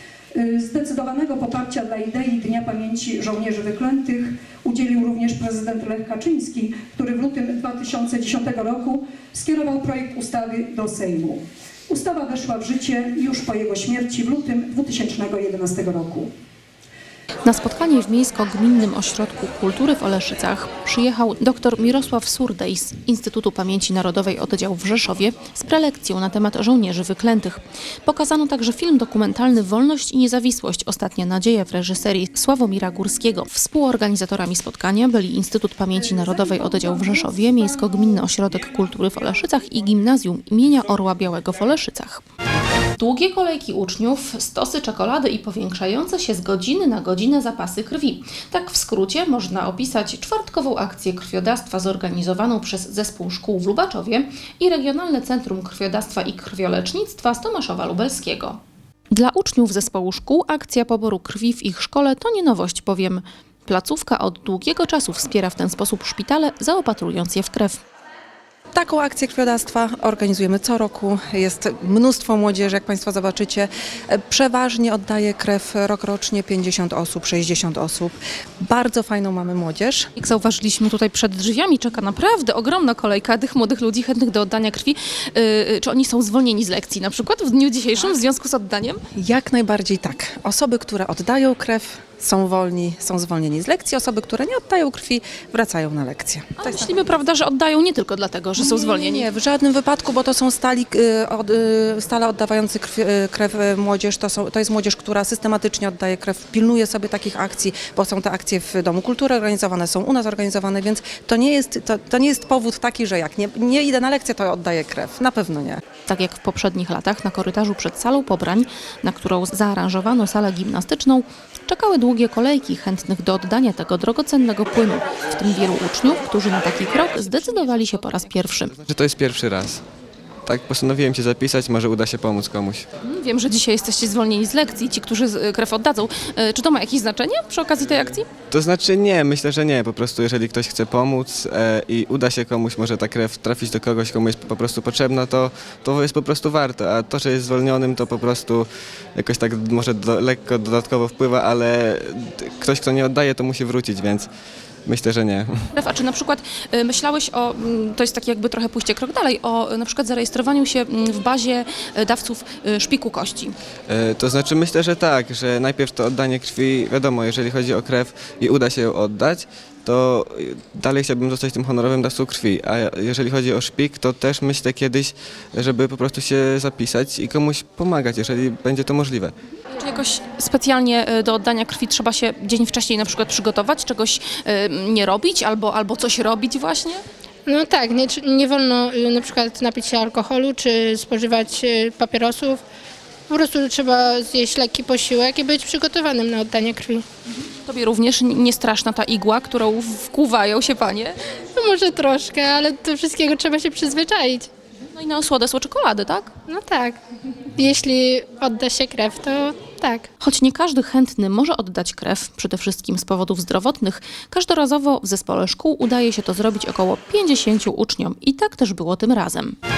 Y, Zdecydowanego poparcia dla idei Dnia Pamięci Żołnierzy Wyklętych udzielił również prezydent Lech Kaczyński, który w lutym 2010 roku skierował projekt ustawy do Sejmu. Ustawa weszła w życie już po jego śmierci w lutym 2011 roku. Na spotkanie w Miejsko-Gminnym Ośrodku Kultury w Oleszycach przyjechał dr Mirosław Surdej z Instytutu Pamięci Narodowej Oddział w Rzeszowie z prelekcją na temat żołnierzy wyklętych. Pokazano także film dokumentalny Wolność i Niezawisłość – Ostatnia Nadzieja w reżyserii Sławomira Górskiego. Współorganizatorami spotkania byli Instytut Pamięci Narodowej Oddział w Rzeszowie, Miejsko-Gminny Ośrodek Kultury w Oleszycach i Gimnazjum imienia Orła Białego w Oleszycach. Długie kolejki uczniów, stosy czekolady i powiększające się z godziny na godzinę zapasy krwi. Tak w skrócie można opisać czwartkową akcję krwiodawstwa zorganizowaną przez Zespół Szkół w Lubaczowie i Regionalne Centrum Krwiodawstwa i Krwiolecznictwa z Tomaszowa Lubelskiego. Dla uczniów zespołu szkół akcja poboru krwi w ich szkole to nie nowość, bowiem placówka od długiego czasu wspiera w ten sposób szpitale, zaopatrując je w krew. Taką akcję krwiodawstwa organizujemy co roku. Jest mnóstwo młodzieży, jak Państwo zobaczycie. Przeważnie oddaje krew rok rocznie 50 osób, 60 osób. Bardzo fajną mamy młodzież. Jak zauważyliśmy tutaj przed drzwiami czeka naprawdę ogromna kolejka tych młodych ludzi chętnych do oddania krwi. Yy, czy oni są zwolnieni z lekcji na przykład w dniu dzisiejszym w związku z oddaniem? Jak najbardziej tak. Osoby, które oddają krew są wolni, są zwolnieni z lekcji. Osoby, które nie oddają krwi wracają na lekcję. A myślimy, prawda, że oddają nie tylko dlatego, że są zwolnieni. Nie, w żadnym wypadku, bo to są stali, y, od, y, stale oddawający krw, y, krew młodzież. To, są, to jest młodzież, która systematycznie oddaje krew, pilnuje sobie takich akcji, bo są te akcje w Domu Kultury organizowane, są u nas organizowane, więc to nie jest, to, to nie jest powód taki, że jak nie, nie idę na lekcję, to oddaję krew. Na pewno nie. Tak jak w poprzednich latach, na korytarzu przed salą pobrań, na którą zaaranżowano salę gimnastyczną, czekały długie kolejki chętnych do oddania tego drogocennego płynu, w tym wielu uczniów, którzy na taki krok zdecydowali się po raz pierwszy. Że to jest pierwszy raz. Tak postanowiłem się zapisać, może uda się pomóc komuś. Wiem, że dzisiaj jesteście zwolnieni z lekcji, ci, którzy z- krew oddadzą. E, Czy to ma jakieś znaczenie przy okazji tej akcji? To znaczy nie, myślę, że nie. Po prostu jeżeli ktoś chce pomóc e, i uda się komuś, może ta krew trafić do kogoś, komu jest po prostu potrzebna, to, to jest po prostu warto. A to, że jest zwolnionym, to po prostu jakoś tak może do, lekko dodatkowo wpływa, ale d- ktoś, kto nie oddaje, to musi wrócić, więc myślę, że nie. A czy na przykład y, myślałeś o, mm, to jest taki jakby trochę pójście krok dalej, o y, na przykład zarejestrowaniu się mm, w bazie y, dawców y, szpiku kości? E, To znaczy myślę, że tak, że najpierw to oddanie krwi, wiadomo, jeżeli chodzi o krew i uda się ją oddać, to y, dalej chciałbym zostać tym honorowym dawcą krwi. A jeżeli chodzi o szpik, to też myślę kiedyś, żeby po prostu się zapisać i komuś pomagać, jeżeli będzie to możliwe. Czy jakoś specjalnie y, do oddania krwi trzeba się dzień wcześniej na przykład przygotować, czegoś y, nie robić albo, albo coś robić właśnie? No tak, nie, nie wolno y, na przykład napić się alkoholu czy spożywać y, papierosów. Po prostu trzeba zjeść lekki posiłek i być przygotowanym na oddanie krwi. Tobie również nie straszna ta igła, którą wkuwają się panie? No może troszkę, ale do wszystkiego trzeba się przyzwyczaić. No i na osłodę czekolady, tak? No tak. Jeśli odda się krew, to tak. Choć nie każdy chętny może oddać krew, przede wszystkim z powodów zdrowotnych, każdorazowo w zespole szkół udaje się to zrobić około 50 uczniom i tak też było tym razem.